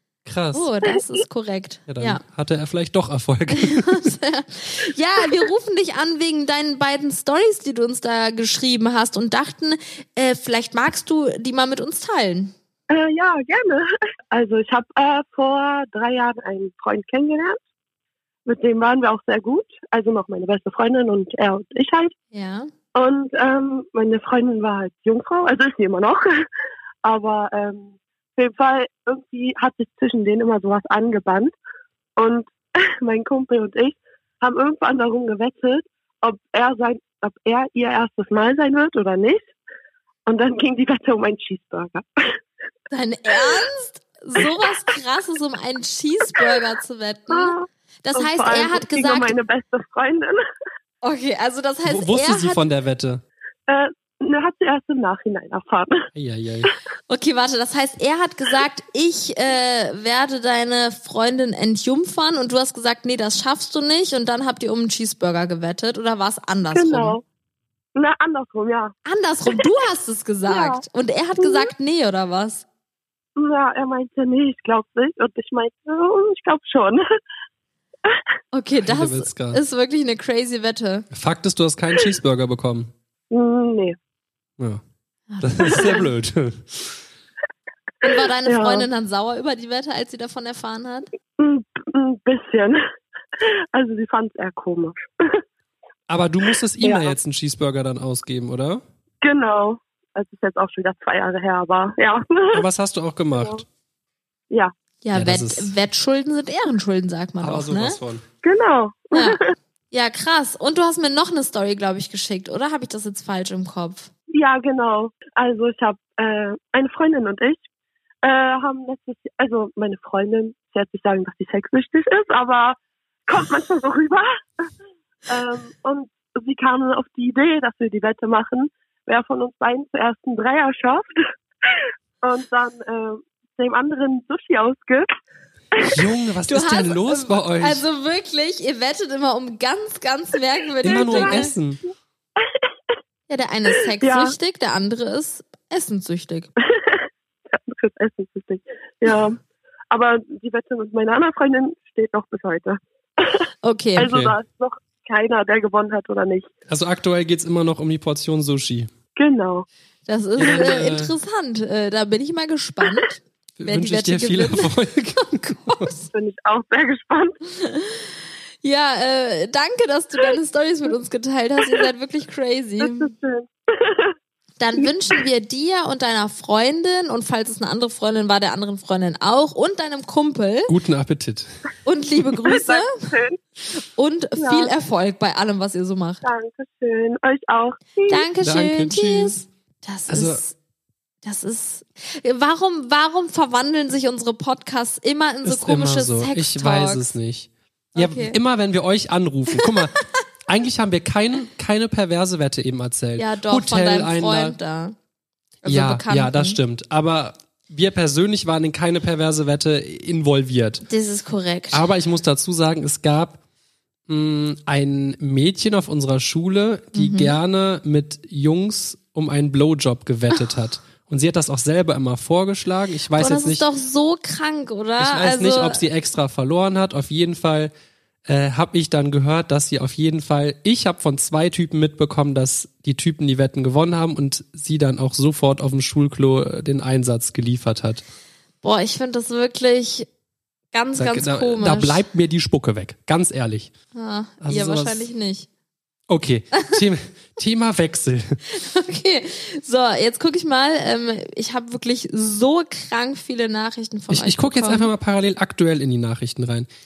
Krass. Oh, das ist korrekt. Ja, Ja, dann hatte er vielleicht doch Erfolg. ja, wir rufen dich an wegen deinen beiden Stories, die du uns da geschrieben hast und dachten, äh, vielleicht magst du die mal mit uns teilen. Äh, ja, gerne. Also ich habe äh, vor drei Jahren einen Freund kennengelernt. Mit dem waren wir auch sehr gut. Also noch meine beste Freundin und er und ich halt. Ja. Und ähm, meine Freundin war halt Jungfrau, also ist sie immer noch. Aber ähm, auf jeden Fall, irgendwie hat sich zwischen denen immer sowas angebannt. Und mein Kumpel und ich haben irgendwann darum gewettet, ob er, sein, ob er ihr erstes Mal sein wird oder nicht. Und dann ging die Wette um einen Cheeseburger. Dein Ernst? Sowas krasses, um einen Cheeseburger zu wetten. Das Und heißt, vor allem er hat gegen gesagt, meine beste Freundin. okay, also das heißt, Wo- Wusste er sie hat, von der Wette? Äh, Ne, hat sie erst im Nachhinein erfahren. Eieiei. Okay, warte, das heißt, er hat gesagt, ich äh, werde deine Freundin entjumpfern und du hast gesagt, nee, das schaffst du nicht und dann habt ihr um einen Cheeseburger gewettet oder war es andersrum? Genau. Na, andersrum, ja. Andersrum, du hast es gesagt und er hat Mhm. gesagt, nee oder was? Ja, er meinte, nee, ich glaub's nicht. Und ich meinte, oh, ich glaub schon. Okay, Heide das Witzka. ist wirklich eine crazy Wette. Fakt ist, du hast keinen Cheeseburger bekommen. Hm, Nee. Ja. Ah. Das ist sehr blöd. Und war deine Ja. Freundin dann sauer über die Wette, als sie davon erfahren hat? Ein, ein Hm, bisschen. Also sie fand's eher komisch. Aber du musstest ihm ja. Ja. jetzt einen Cheeseburger dann ausgeben, oder? Genau. Also ist jetzt auch schon wieder zwei Jahre her, aber ja. Aber was hast du auch gemacht? Ja, Ja, das Wett, ist- Wettschulden sind Ehrenschulden, sagt man Aber auch, ne? sowas von. Genau. Ja. ja, krass. Und du hast mir noch eine Story, glaube ich, geschickt, oder? Habe ich das jetzt falsch im Kopf? Ja, genau. Also ich habe äh, eine Freundin und ich äh, haben letztes Jahr, also meine Freundin, sie hat sich sagen, dass sie sexsüchtig ist, aber kommt manchmal so rüber. ähm, und sie kam dann auf die Idee, dass wir die Wette machen, wer von uns beiden zuerst einen Dreier schafft und dann äh, dem anderen Sushi ausgibt. Junge, was Du ist denn hast- los bei euch? Also wirklich, ihr wettet immer um ganz, ganz merkwürdige Immer nur um Dinge. Essen. Ja, der eine ist sexsüchtig, der andere ist essenssüchtig. Fürs Essen, richtig. Ja. Aber die Wette mit meiner anderen Freundin steht noch bis heute. Okay. Also Okay. da ist noch keiner, der gewonnen hat oder nicht. Also aktuell geht's immer noch um die Portion Sushi. Genau. Das ist Ja, dann, äh, äh, interessant. Äh, da bin ich mal gespannt. Wer die Wünsche ich dir Wette viel gewinnt. Erfolg. Oh Gott. bin ich auch sehr gespannt. Ja, äh, danke, dass du deine Stories mit uns geteilt hast. Ihr seid wirklich crazy. Das ist schön. Dann wünschen wir dir und deiner Freundin und falls es eine andere Freundin war, der anderen Freundin auch und deinem Kumpel Guten Appetit. und liebe Grüße Dankeschön. und Ja. viel Erfolg bei allem, was ihr so macht. Dankeschön. Euch auch. Tschüss. Dankeschön. Danke, tschüss. tschüss. Das Also- ist. Das ist. Warum, warum verwandeln sich unsere Podcasts immer in so ist komische immer so. Sex-Talks? Ich weiß es nicht. Ja, Okay. immer wenn wir euch anrufen. Guck mal, eigentlich haben wir kein, keine perverse Wette eben erzählt. Ja, doch, von deinem Freund da. Also ja, Bekannten. ja, das stimmt. Aber wir persönlich waren in keine perverse Wette involviert. Das ist korrekt. Aber ich muss dazu sagen, es gab mh, ein Mädchen auf unserer Schule, die Mhm. gerne mit Jungs um einen Blowjob gewettet hat. Und sie hat das auch selber immer vorgeschlagen. Ich weiß Boah, das jetzt nicht, ist doch so krank, oder? ich weiß also, nicht, ob sie extra verloren hat. Auf jeden Fall äh, habe ich dann gehört, dass sie auf jeden Fall. Ich habe von zwei Typen mitbekommen, dass die Typen die Wetten gewonnen haben und sie dann auch sofort auf dem Schulklo äh, den Einsatz geliefert hat. Boah, ich finde das wirklich ganz, Da, ganz da, komisch. da bleibt mir die Spucke weg, ganz ehrlich. Ja, Also ihr sowas- wahrscheinlich nicht. Okay, Thema, Thema Wechsel. Oh, Okay, so, jetzt gucke ich mal. Ähm, ich habe wirklich so krank viele Nachrichten von Ich, euch ich gucke jetzt bekommen. einfach mal parallel aktuell in die Nachrichten rein.